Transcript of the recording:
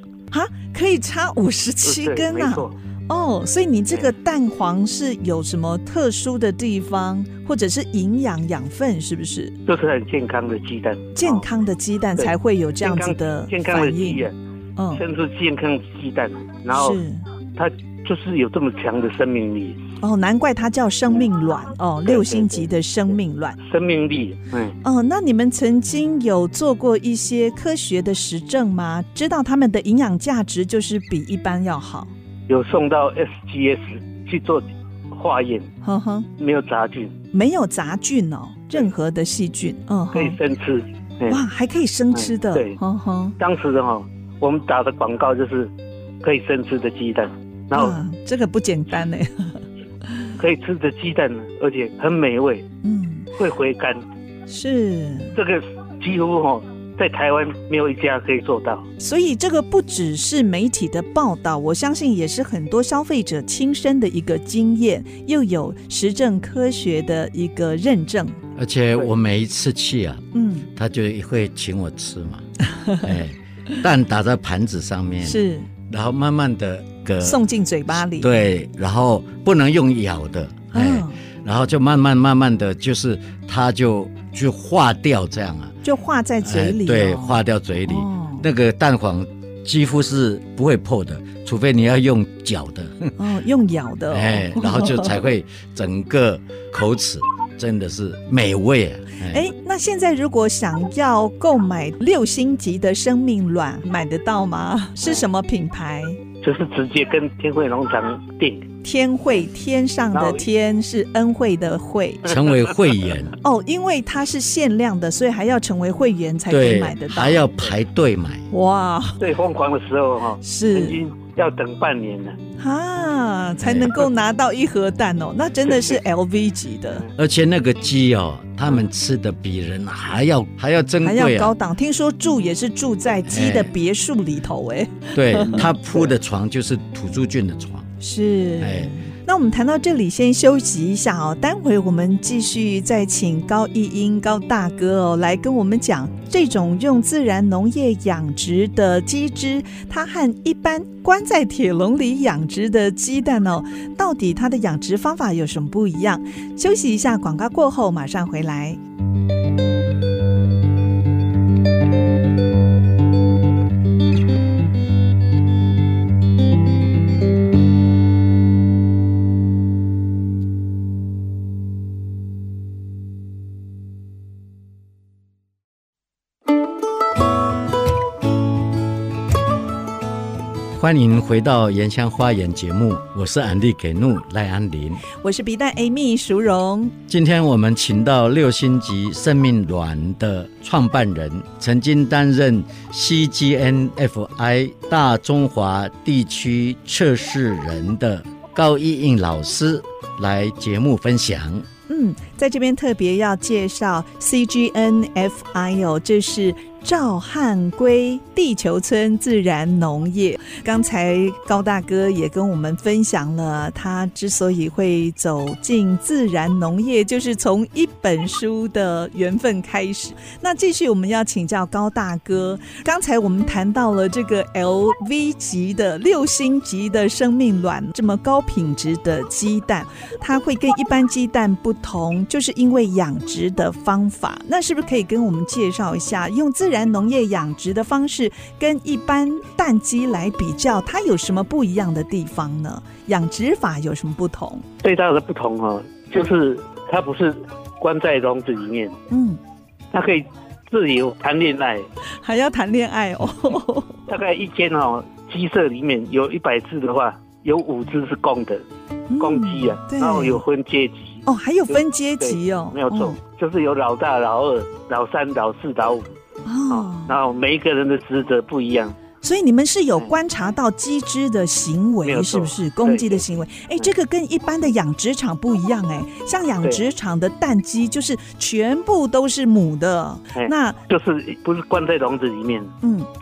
呃哈，可以插五十七对根没啊。错，哦，所以你这个蛋黄是有什么特殊的地方，或者是营养养分，是不是？就是很健康的鸡蛋，健哦康的鸡蛋对才会有这样子的健康的反鸡应啊，，嗯，甚至健康的鸡蛋，然后是它就是有这么强的生命力，哦，难怪它叫生命卵哦，对六星级的生命卵。生命力，嗯，哦，那你们曾经有做过一些科学的实证吗？知道它们的营养价值就是比一般要好。有送到 SGS 去做化验，哼哼，没有杂菌，没有杂菌哦，任何的细菌。嗯可以哼，生吃，嗯哇，还可以生吃的嗯对。哼哼。当时的哈、我们打的广告就是可以生吃的鸡蛋，然后啊，这个不简单呢。 可以吃的鸡蛋呢，而且很美味，嗯，会回甘。是，这个几乎哈、在台湾没有一家可以做到。所以这个不只是媒体的报道，我相信也是很多消费者亲身的一个经验，又有实证科学的一个认证。而且我每一次去啊，嗯，他就会请我吃 嘛，哎，蛋打在盘子上嗯面，是然后慢慢的个送进嘴巴里。，对，然后不能用咬的，哎，嗯，然后就慢慢慢慢的就是它就就化掉这样啊，就化在嘴里、哦哎对，化掉嘴里，哦那个蛋黄几乎是不会破的，除非你要用嚼的，哦，用咬的、哦，哎，然 后就才会整个口齿真的是美味啊，哎，那现在如果想要购买六星级的生命卵，买得到 吗？是什么品牌？就是直接跟天惠农场订，天惠，天上的天是恩惠的惠。成为会员，哦，因为它是限量的，所以还要成为会员 才可以对买得，到。还要排队买。哇，最疯狂的时候哈、曾是经要等半年了。嗯啊，才能够拿到一盒蛋哎哦，那真的 是 LV 级的，而且那个鸡哦，他们吃的比人还要还要珍还要贵啊哎高！档。听说住也是住在鸡的别墅里头，哎， 对，他铺的床就是土著菌的床。是哎。那我们谈到这里，先休息一下哦。待会我们继续再请高一英高大哥哦来跟我们讲这种用自然农业养殖的鸡只，它和一般关在铁笼里养殖的鸡蛋哦，到底它的养殖方法有什么不一样？休息一下，广告过后马上回来。欢迎回到《原乡花园》节目，我是安利给怒赖安林。我是鼻蛋 Amy 淑荣，今天我们请到六星级生命卵的创办人，曾经担任 CGNFI 大中华地区测试人的高一应老师来节目分享。嗯，在这边特别要介绍 CGNFI 哦，这是赵汉龟地球村自然农业。刚才高大哥也跟我们分享了，他之所以会走进自然农业，就是从一本书的缘分开始。那继续我们要请教高大哥，刚才我们谈到了这个 LV 级的六星级的生命卵，这么高品质的鸡蛋，它会跟一般鸡蛋不同，就是因为养殖的方法。那是不是可以跟我们介绍一下，用自然农业养殖的方式跟一般蛋鸡来比较，它有什么不一样的地方呢？养殖法有什么不同？最大的不同哦，就是它不是关在笼子里面，嗯，它可以自由谈恋爱。还要谈恋爱哦。 大概一间哦，鸡舍里面有一百只的话，有五只是公的，公鸡啊，嗯对然后有分阶级，哦，还有分阶级哦，没有错，哦就是有老大、老二、老三、老四、老五，哦然后每一个人的职责不一样。所以你们是有观察到鸡只的行嗯没为，有错是不是公鸡的行为？哎，这个跟一般的养殖场不一样哎，嗯像养殖场的蛋鸡就是全部都是母的哎，那就是不是关在笼子里面，嗯